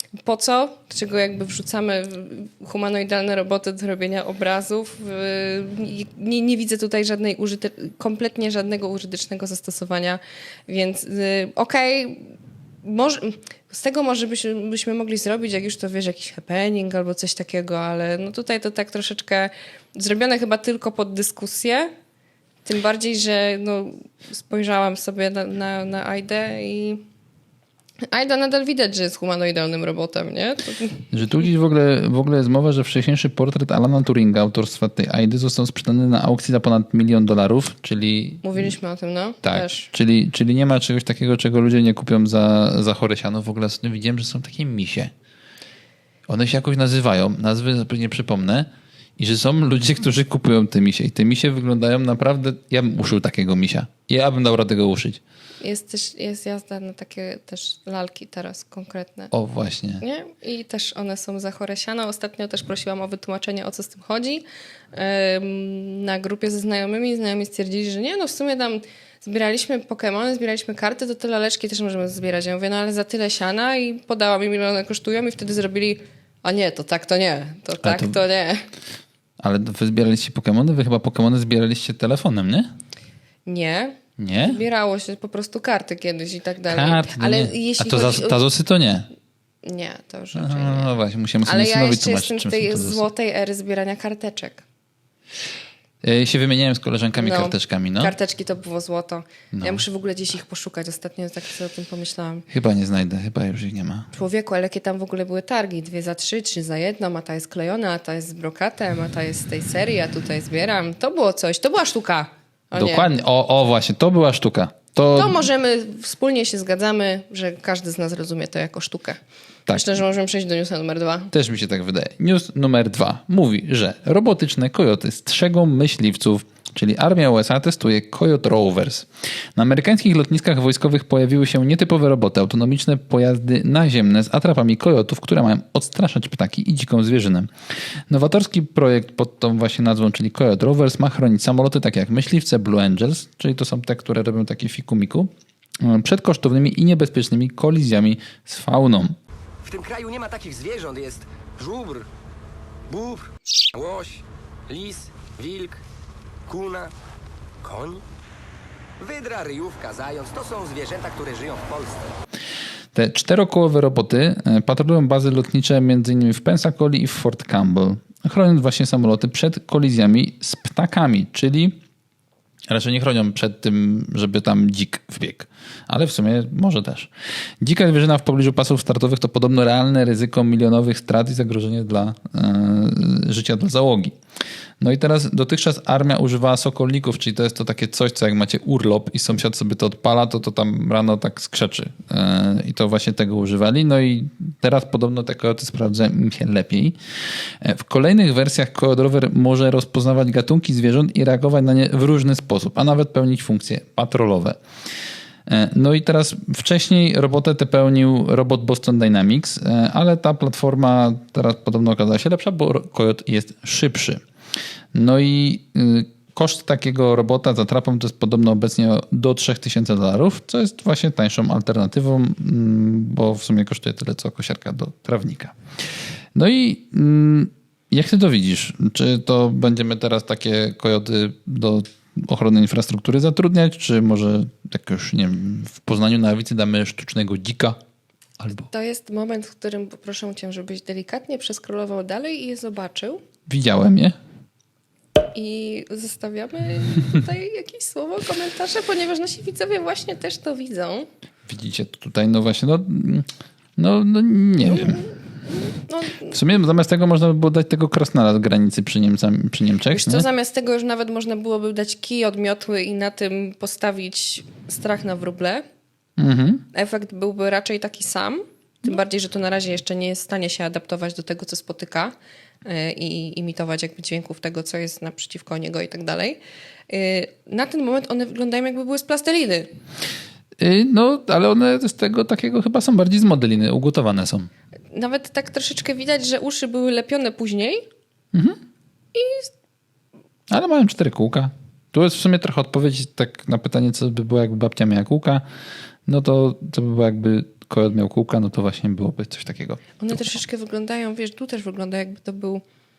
po co, dlaczego jakby wrzucamy humanoidalne roboty do robienia obrazów. Yy, Nie, nie widzę tutaj żadnej użyte, kompletnie żadnego użytecznego zastosowania, więc yy, okej, może, z tego może byśmy, byśmy mogli zrobić, jak już to wiesz, jakiś happening albo coś takiego, ale no tutaj to tak troszeczkę zrobione chyba tylko pod dyskusję. Tym bardziej, że no, spojrzałam sobie na, na, na i Aida nadal widać, że jest humanoidalnym robotem, nie? To, Że tu gdzieś w ogóle, w ogóle jest mowa, że wcześniejszy portret Alana Turinga autorstwa tej Aidy został sprzedany na aukcji za ponad milion dolarów, czyli mówiliśmy o tym, no? tak, Też. czyli, czyli nie ma czegoś takiego, czego ludzie nie kupią za, za chore siano. W ogóle widziałem, że są takie misie. One się jakoś nazywają, nazwy nie przypomnę. I że są ludzie, którzy kupują te misie. I te misie wyglądają naprawdę... Ja bym uszył takiego misia. Ja bym dał radę go uszyć. Jest też jest jazda na takie też lalki teraz konkretne. O, właśnie. Nie? I też one są za chore siano. Ostatnio też prosiłam o wytłumaczenie, o co z tym chodzi. Na grupie ze znajomymi znajomi stwierdzili, że nie, no w sumie tam zbieraliśmy Pokemony, zbieraliśmy karty, to te laleczki też możemy zbierać. Ja mówię, no ale za tyle siana i podałam im, ile one kosztują i wtedy zrobili, a nie, to tak to nie, to tak to- to nie. Ale wy zbieraliście Pokemony? Wy chyba Pokemony zbieraliście telefonem, nie? Nie, Nie? Zbierało się po prostu karty kiedyś i tak dalej. Karty, no Ale nie. jeśli A to chodzi za, Tazosy to nie. Nie, to już raczej No, nie. no właśnie, musimy sobie Ale ja synowi jeszcze tłumaczyć, jestem w tej złotej ery zbierania karteczek. Ja się wymieniałem z koleżankami karteczkami, no. Karteczki to było złoto. Ja muszę w ogóle gdzieś ich poszukać. Ostatnio tak sobie o tym pomyślałam. Chyba nie znajdę, chyba już ich nie ma. Człowieku, ale jakie tam w ogóle były targi? Dwie za trzy, trzy za jedną, a ta jest klejona, a ta jest z brokatem, a ta jest z tej serii, a tutaj zbieram. To było coś, to była sztuka. O nie. Dokładnie, o, o właśnie, to była sztuka. To, To możemy, wspólnie się zgadzamy, że każdy z nas rozumie to jako sztukę. Tak. Myślę, że możemy przejść do newsa numer dwa. też mi się tak wydaje. News numer dwa mówi, że robotyczne kojoty strzegą myśliwców. Czyli armia USA testuje Coyote Rovers. Na amerykańskich lotniskach wojskowych pojawiły się nietypowe roboty, autonomiczne pojazdy naziemne z atrapami kojotów, które mają odstraszać ptaki i dziką zwierzynę. Nowatorski projekt pod tą właśnie nazwą, czyli Coyote Rovers, ma chronić samoloty takie jak myśliwce Blue Angels, czyli to są te, które robią takie fikumiku, przed kosztownymi i niebezpiecznymi kolizjami z fauną. W tym kraju nie ma takich zwierząt. Jest żubr, bóbr, łoś, lis, wilk, kuna, koń. Wydra, ryjówka, zając to są zwierzęta, które żyją w Polsce. Te czterokołowe roboty e, patrolują bazy lotnicze m.in. w Pensacola i w Fort Campbell, chroniąc właśnie samoloty przed kolizjami z ptakami, czyli raczej nie chronią przed tym, żeby tam dzik wbiegł, ale w sumie może też. Dzika zwierzyna w pobliżu pasów startowych to podobno realne ryzyko milionowych strat i zagrożenie dla e, życia dla załogi. No i teraz dotychczas armia używała sokolników, czyli to jest to takie coś, co jak macie urlop i sąsiad sobie to odpala, to to tam rano tak skrzeczy. E, I to właśnie tego używali. No i teraz podobno te kojoty sprawdzają się lepiej. E, W kolejnych wersjach Coyote Rover może rozpoznawać gatunki zwierząt i reagować na nie w różny sposób, a nawet pełnić funkcje patrolowe. E, No i teraz wcześniej robotę tę pełnił robot Boston Dynamics, ale ta platforma teraz podobno okazała się lepsza, bo Coyote jest szybszy. No i y, koszt takiego robota za trapą to jest podobno obecnie do 3000 dolarów, co jest właśnie tańszą alternatywą, mm, bo w sumie kosztuje tyle co kosiarka do trawnika. No i mm, jak ty to widzisz? Czy to będziemy teraz takie kojoty do ochrony infrastruktury zatrudniać, czy może tak już, nie wiem, w Poznaniu na damy sztucznego dzika? Albo To jest moment, w którym poproszę cię, żebyś delikatnie przeskrolował dalej i je zobaczył. widziałem je. I zostawiamy tutaj jakieś słowo, komentarze, ponieważ nasi widzowie właśnie też to widzą. Widzicie tutaj, no właśnie, no, no, no nie wiem. No, W sumie zamiast tego można by było dać tego krasnala z granicy przy, Niemcami, przy Niemczech. wiesz co, nie? zamiast tego już nawet można byłoby dać kij od miotły i na tym postawić strach na wróble. Mhm. Efekt byłby raczej taki sam. Tym bardziej, że to na razie jeszcze nie jest w stanie się adaptować do tego, co spotyka i imitować jakby dźwięków tego, co jest naprzeciwko niego i tak dalej. Yy, Na ten moment one wyglądają jakby były z plasteliny. Y, No, ale one z tego takiego chyba są bardziej z modeliny, ugotowane są. Nawet tak troszeczkę widać, że uszy były lepione później. Ale mają cztery kółka. Tu jest w sumie trochę odpowiedź tak na pytanie, co by było, jakby babcia miała kółka. No to co by było, jakby kojot miał kółka, no to właśnie byłoby coś takiego. One troszeczkę wyglądają, wiesz, tu też wygląda jakby to był